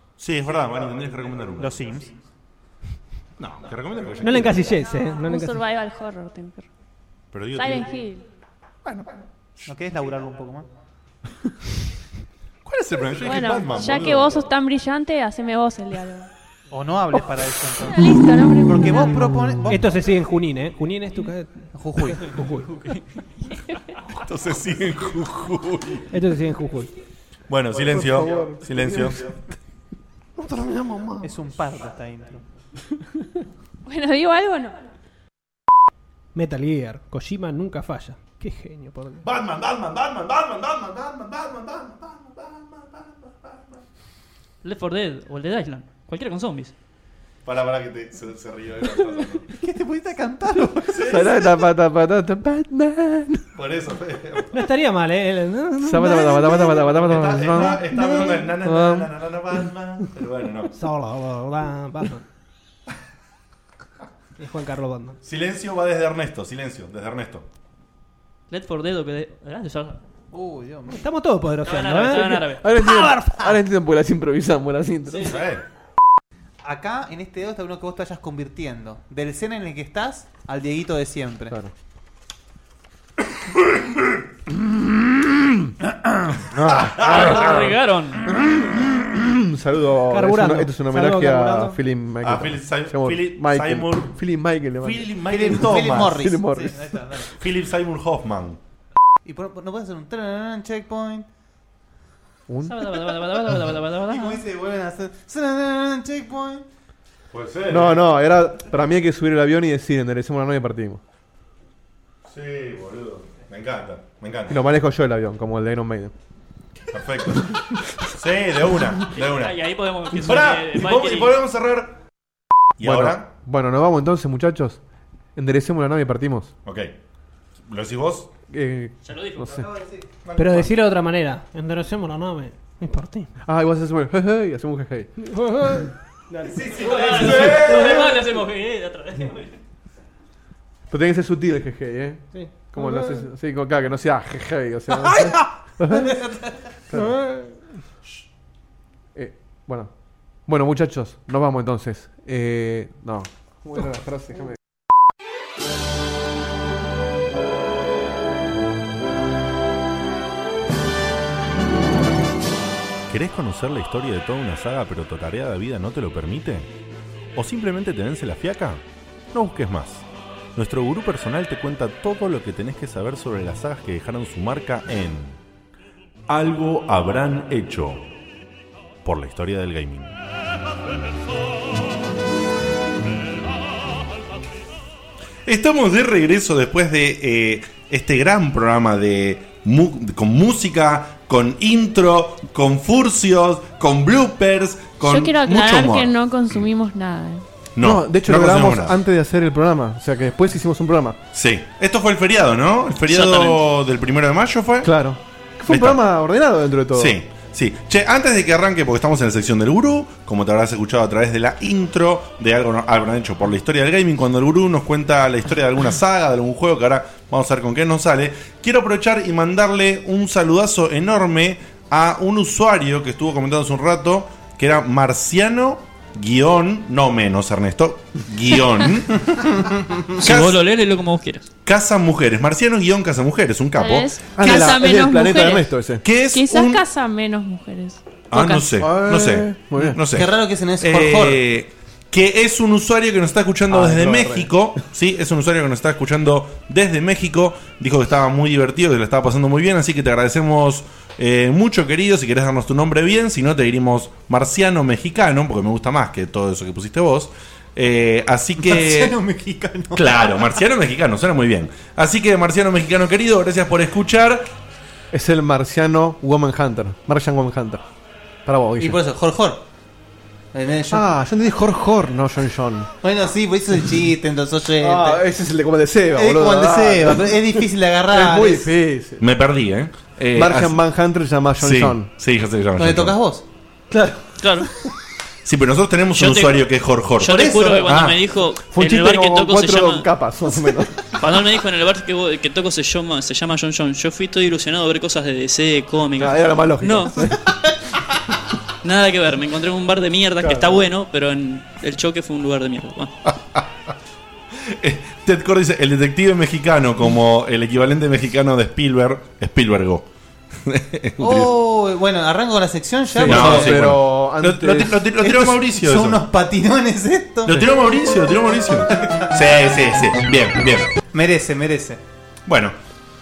Sí, es verdad, Vani, tendrías que recomendar uno. Los Sims. No, te recomiendo porque ya No le quiero. encasilles, eh. No un le encasilles. survival horror, tengo que- Pero digo, Silent Hill. ¿No querés laburarlo un poco más? ¿Cuál es el problema? Yo dije Bueno, Batman, ya boludo. que vos sos tan brillante, haceme vos el diálogo. O no hables para eso entonces. Listo, no me Porque vos propones. vos- Esto se sigue en Junín, ¿eh? Junín es tu ca- Jujuy. Jujuy. Entonces sí, en Jujuy. Esto se sigue en Jujuy. Bueno, por silencio. favor. Silencio. Es un parto esta intro. Bueno, digo algo o no. Metal Gear, Kojima nunca falla. Qué genio, por Dios. Batman, Batman, Batman, Batman, Batman, Batman, Batman, Batman, Batman, Dead for Dead o el Dead Island, cualquiera con zombies. Para, para que te, se, eh. se ríe. ¿Qué te pudiste cantar? Patata, patata, patata, Batman. Por eso, Fede. No estaría mal, ¿eh? No, no, no. Zapata, patata, patata, patata, patata, Está, patata. está hablando de na, na, na, na, na, na, na, Batman. Pero bueno, no. Solo, la, Batman. Es Juan Carlos Batman. Silencio va desde Ernesto, silencio, desde Ernesto. Dead for Dead o que. de- Ah, ya- Uy, Dios mío. Estamos todos No, poderoseando, no, no, ¿eh? no, no, no. Ahora entiendo, ahora entiendo por qué las improvisamos las intros. ¿Sabes? Acá, en este dedo, está uno que vos te vayas convirtiendo. Del escena en el que estás al Dieguito de siempre. Claro. Ah, Lo regaron. Un saludo. Carburando. Es un- Esto es un Saludo homenaje a carburando. Philip Michael. A Ah, Philip Sim- Llamo Philip Michael. Seymour- Philip Michael. le mando. Philip Philip, Michael Philip Thomas. Morris. Philip Morris. Sí, ahí está, dale. Philip Seymour Hoffman. Y por- no puedes hacer un tararán, checkpoint. Un- Y como dice, vuelven a hacer tararán, checkpoint. Puede ser. No, no, era para mí hay que subir el avión y decir, enderecemos la nave y partimos. Sí, boludo. Me encanta, me Y encanta. lo manejo yo el avión, como el de Iron Maiden. Perfecto. Sí, de una, de una. Y ahí podemos. que suene Pará, y, podemos- Michael y y- podemos cerrar. ¿Y bueno, ahora? bueno, nos vamos entonces, muchachos. Enderecemos la nave y partimos. Ok. ¿Lo decís vos? Eh, Ya lo dijo. no sé. Pero decirlo de otra manera. Enderecemos la nave. Es por ti. Ah, igual haces un jeje y hacemos un jeje. Ah, Los demás le hacemos. eh, otra vez. Pero tiene que ser sutil el jeje, ¿eh? Sí. Como lo haces, sí, como, claro, que no sea jeje, o sea. no sé. Eh, bueno. Bueno, muchachos, nos vamos entonces. Eh, no. Bueno, la frase, déjame. ¿Querés conocer la historia de toda una saga pero tu tarea de vida no te lo permite? ¿O simplemente te vence la fiaca? No busques más. Nuestro gurú personal te cuenta todo lo que tenés que saber sobre las sagas que dejaron su marca en Algo habrán hecho por la historia del gaming. Estamos de regreso después de eh, este gran programa de mu- con música, con intro, con furcios, con bloopers, con Yo quiero mucho aclarar humor. que no consumimos nada. ¿eh? No, de hecho lo consumimos grabamos nada. antes de hacer el programa. O sea que después hicimos un programa. Sí. Esto fue el feriado, ¿no? El feriado del primero de mayo fue. Claro. Fue Ahí un está. programa ordenado dentro de todo. Sí, sí. Che, antes de que arranque, porque estamos en la sección del gurú, como te habrás escuchado a través de la intro de algo no- habrán hecho por la historia del gaming, cuando el gurú nos cuenta la historia de alguna saga, de algún juego, que ahora vamos a ver con qué nos sale, quiero aprovechar y mandarle un saludazo enorme a un usuario que estuvo comentando hace un rato, que era Marciano. Guión, no menos Ernesto, guión, Si vos lo lees, léelo como vos quieras. Casa Mujeres, Marciano guión Casa Mujeres, un capo. ¿Sabes? Ah, de Casa la- es menos del planeta de mujeres. Ernesto ese. Que es Quizás un- casa menos mujeres. Ah, no Pocas. sé, Ah, no sé. muy bien. No sé. Qué raro que se no es horror. Eh, que es un usuario que nos está escuchando Ah, desde no, re. México. Sí, es un usuario que nos está escuchando desde México. Dijo que estaba muy divertido, que la estaba pasando muy bien. Así que te agradecemos eh, mucho, querido. Si querés darnos tu nombre bien, si no, te diríamos marciano mexicano, porque me gusta más que todo eso que pusiste vos. Eh, así que. Marciano mexicano. Claro, marciano mexicano, suena muy bien. Así que, marciano mexicano querido, gracias por escuchar. Es el marciano Woman Hunter. Martian Woman Hunter. Para vos, Y Guille. por eso, Jorjor. En vez de yo. Ah, yo entendí Jor Jor, no John John. Bueno, sí, pues eso es el chiste, entonces oyente. Ah, ese es el de como el de Seba, es boludo. como el de Ah, Seba, pero es difícil de agarrar. Es muy es- difícil. Me perdí, ¿eh? Eh, Martian así- Van Hunter se llama John Sí, John. sí, ya sé que se llama Donde John John. tocas vos. Claro. Claro. Sí, pero nosotros tenemos Yo un te- usuario que es Jorjor. Yo te juro que cuando Ah. me dijo en el bar que toco se llama. capas, más o menos. Cuando él me dijo en el bar que, vo- que toco se llama, se llama John John, yo fui todo ilusionado a ver cosas de DC, cómics. Ah, era lo más lógico. No. Nada que ver, me encontré en un bar de mierda que está bueno, pero en el choque fue un lugar de mierda. Bueno. Eh, Ted Core dice, el detective mexicano, como el equivalente mexicano de Spielberg, Spielbergo. Oh, bueno, arranco con la sección ya. Sí, porque- no, sí, bueno. Lo- lo- lo- lo tiró Estos Mauricio Son eso. unos patinones esto. Lo tiró Mauricio, lo tiró Mauricio. Sí, sí, sí. Bien, bien. Merece, merece. Bueno,